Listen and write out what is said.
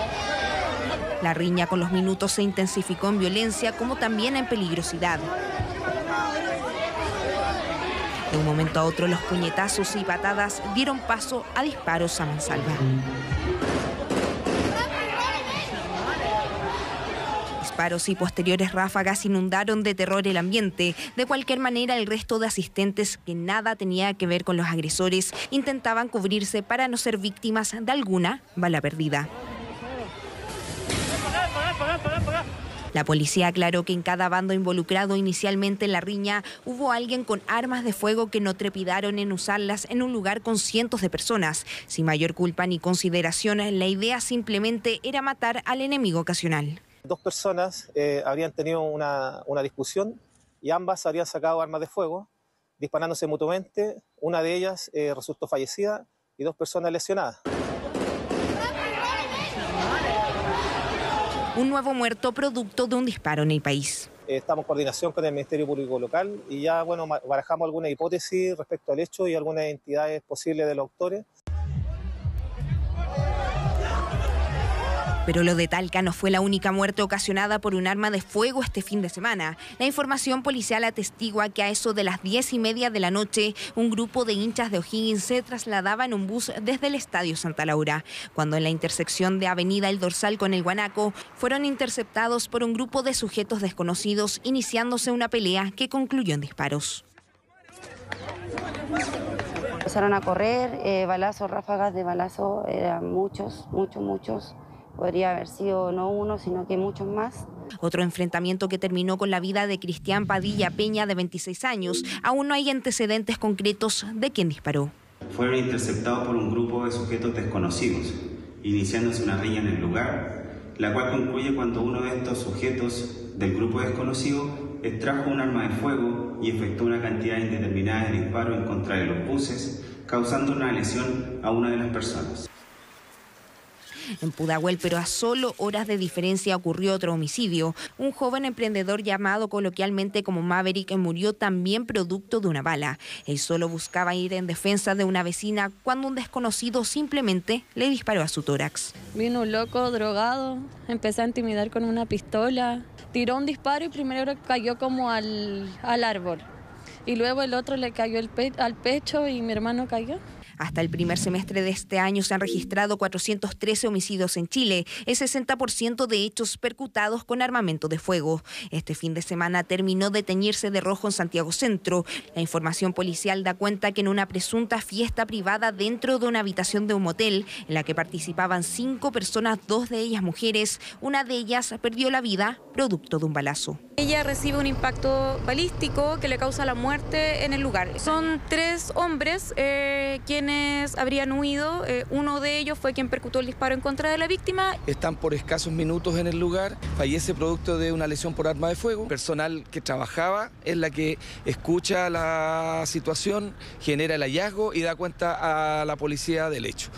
La riña con los minutos se intensificó en violencia como también en peligrosidad. De un momento a otro, los puñetazos y patadas dieron paso a disparos a mansalva. Y posteriores ráfagas inundaron de terror el ambiente. De cualquier manera, el resto de asistentes, que nada tenía que ver con los agresores, intentaban cubrirse para no ser víctimas de alguna bala perdida. La policía aclaró que en cada bando involucrado inicialmente en la riña hubo alguien con armas de fuego que no trepidaron en usarlas en un lugar con cientos de personas. Sin mayor culpa ni consideración, la idea simplemente era matar al enemigo ocasional. Dos personas eh, habrían tenido una, una discusión y ambas habrían sacado armas de fuego, disparándose mutuamente. Una de ellas eh, resultó fallecida y dos personas lesionadas. Un nuevo muerto producto de un disparo en el país. Estamos en coordinación con el Ministerio Público Local y ya bueno, barajamos algunas hipótesis respecto al hecho y algunas entidades posibles de los autores. Pero lo de Talca no fue la única muerte ocasionada por un arma de fuego este fin de semana. La información policial atestigua que a eso de las diez y media de la noche, un grupo de hinchas de O'Higgins se trasladaba en un bus desde el Estadio Santa Laura. Cuando en la intersección de Avenida El Dorsal con el Guanaco, fueron interceptados por un grupo de sujetos desconocidos, iniciándose una pelea que concluyó en disparos. Empezaron a correr, eh, balazos, ráfagas de balazo, eran muchos, muchos, muchos. Podría haber sido no uno, sino que muchos más. Otro enfrentamiento que terminó con la vida de Cristian Padilla Peña, de 26 años. Aún no hay antecedentes concretos de quién disparó. Fueron interceptados por un grupo de sujetos desconocidos, iniciándose una riña en el lugar, la cual concluye cuando uno de estos sujetos del grupo desconocido extrajo un arma de fuego y efectuó una cantidad indeterminada de disparos en contra de los buses, causando una lesión a una de las personas. En Pudahuel, pero a solo horas de diferencia ocurrió otro homicidio. Un joven emprendedor llamado coloquialmente como Maverick murió también producto de una bala. Él solo buscaba ir en defensa de una vecina cuando un desconocido simplemente le disparó a su tórax. Vino un loco drogado, empecé a intimidar con una pistola, tiró un disparo y primero cayó como al, al árbol. Y luego el otro le cayó al pecho y mi hermano cayó. Hasta el primer semestre de este año se han registrado 413 homicidios en Chile, el 60% de hechos percutados con armamento de fuego. Este fin de semana terminó de teñirse de rojo en Santiago Centro. La información policial da cuenta que en una presunta fiesta privada dentro de una habitación de un motel, en la que participaban cinco personas, dos de ellas mujeres, una de ellas perdió la vida producto de un balazo. Ella recibe un impacto balístico que le causa la muerte en el lugar. Son tres hombres eh, quienes habrían huido. Eh, uno de ellos fue quien percutó el disparo en contra de la víctima. Están por escasos minutos en el lugar. Fallece producto de una lesión por arma de fuego. Personal que trabajaba es la que escucha la situación, genera el hallazgo y da cuenta a la policía del hecho.